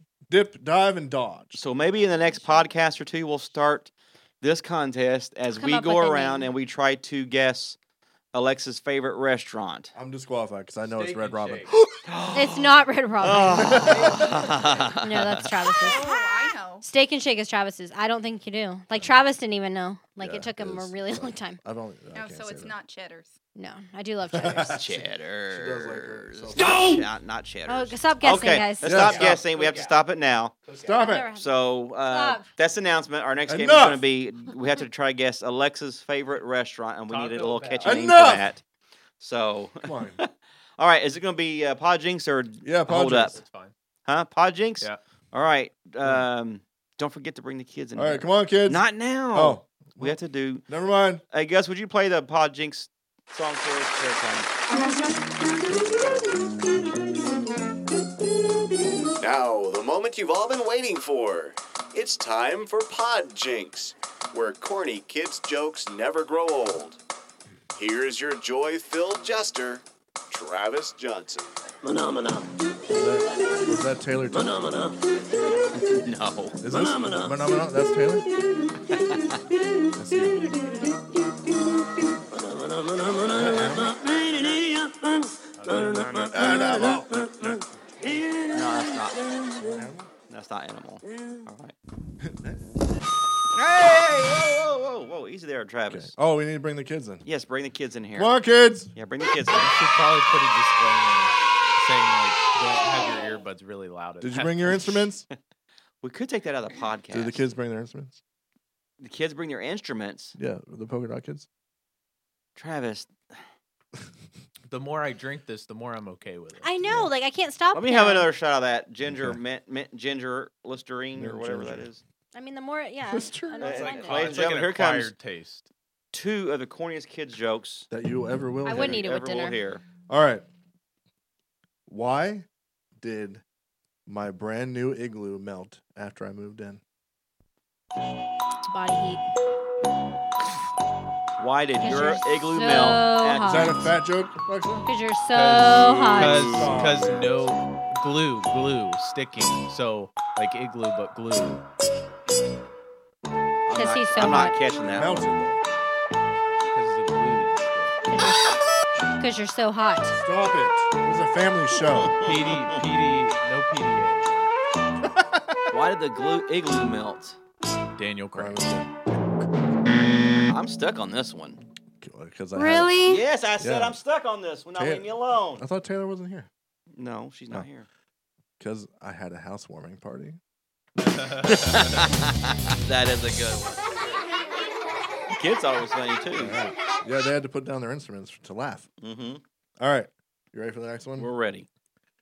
dip, dive, and dodge. So maybe in the next podcast or two, we'll start this contest as Come we up go with a around name. and we try to guess Alexa's favorite restaurant. I'm disqualified because I know it's Red Robin. It's not Red Robin. Oh. no, that's Travis's. Oh, I know. Steak and Shake is Travis's. I don't think you do. Like Travis didn't even know. Like Yeah, it took him a it's- really yeah. long time. I've only. I No, can't so say it's that. not Cheddar's. No, I do love Travis. cheddar. She does like her- No, not, not cheddar. oh, g- stop guessing, okay, guys. let's Yeah, stop stop. guessing. We have to stop it now. Stop Never it. happened. So uh, Stop. that's the announcement. Our next game is Enough. going to be we have to try to guess Alexa's favorite restaurant, and we Taco needed a little Bell. catchy name for Enough. that. So, Come on. all right, is it going to be uh, Pod Jinx or Yeah, Hold up. apologies. It's fine. Huh? Pod Jinx? Yeah. All right. Um, don't forget to bring the kids in. All right, come on, kids. Not now. Oh, We have to do. never mind. Hey, Gus, would you play the Pod Jinx song for us? Here it comes. Now, the moment you've all been waiting for. It's time for Pod Jinx, where corny kids' jokes never grow old. Here's your joy filled jester, Travis Johnson. Is that, is that Taylor? Is No. this Manamana? That's Taylor. That's you. No, that's not. That's not animal. All right. Hey! Whoa, whoa, whoa, whoa. Easy there, Travis. Oh, we need to bring the kids in. Yes, bring the kids in here. Come on, kids. Yeah, bring the kids in. should probably put a disclaimer saying like don't have your earbuds really loud. Did you bring your instruments? We could take that out of the podcast. Did the kids bring their instruments? The kids bring their instruments. Yeah, the polka dot kids. Travis, The more I drink this, the more I'm okay with it. I know. Like I can't stop. let me have now. another shot of that ginger Okay. mint, mint ginger listerine or Mint whatever that ginger. is. I mean, the more, yeah. That's true. I don't It's mind like, it. Ladies and it's like an gentlemen, here comes- acquired taste. Two of the corniest kids jokes That you ever will. I hear. wouldn't eat it with ever will dinner. hear. All right. Why did my brand new igloo melt after I moved in? Body heat. Why did Because your you're igloo so melt? at- Is hot. that a fat joke, Alexa? Because you're so Cause, hot. cause no glue, glue sticking. So like igloo, but glue. I'm Because not- he's so I'm not hot. catching that. Melted. one. though. Because the glue. didn't stick. Because you're so hot. Stop it. It was a family show. PD, PD, no PDA. Why did the glue igloo melt? Daniel All Craig. I'm stuck on this one. right, Because I had- Really? Yes, I said Yeah. I'm stuck on this one. Now Taylor- leave me alone. I thought Taylor wasn't here. No, she's Oh. not here. Because I had a housewarming party. that is a good one. kids thought it was funny too. Yeah, they had to put down their instruments to laugh. Mm-hmm. All right. You ready for the next one? We're ready.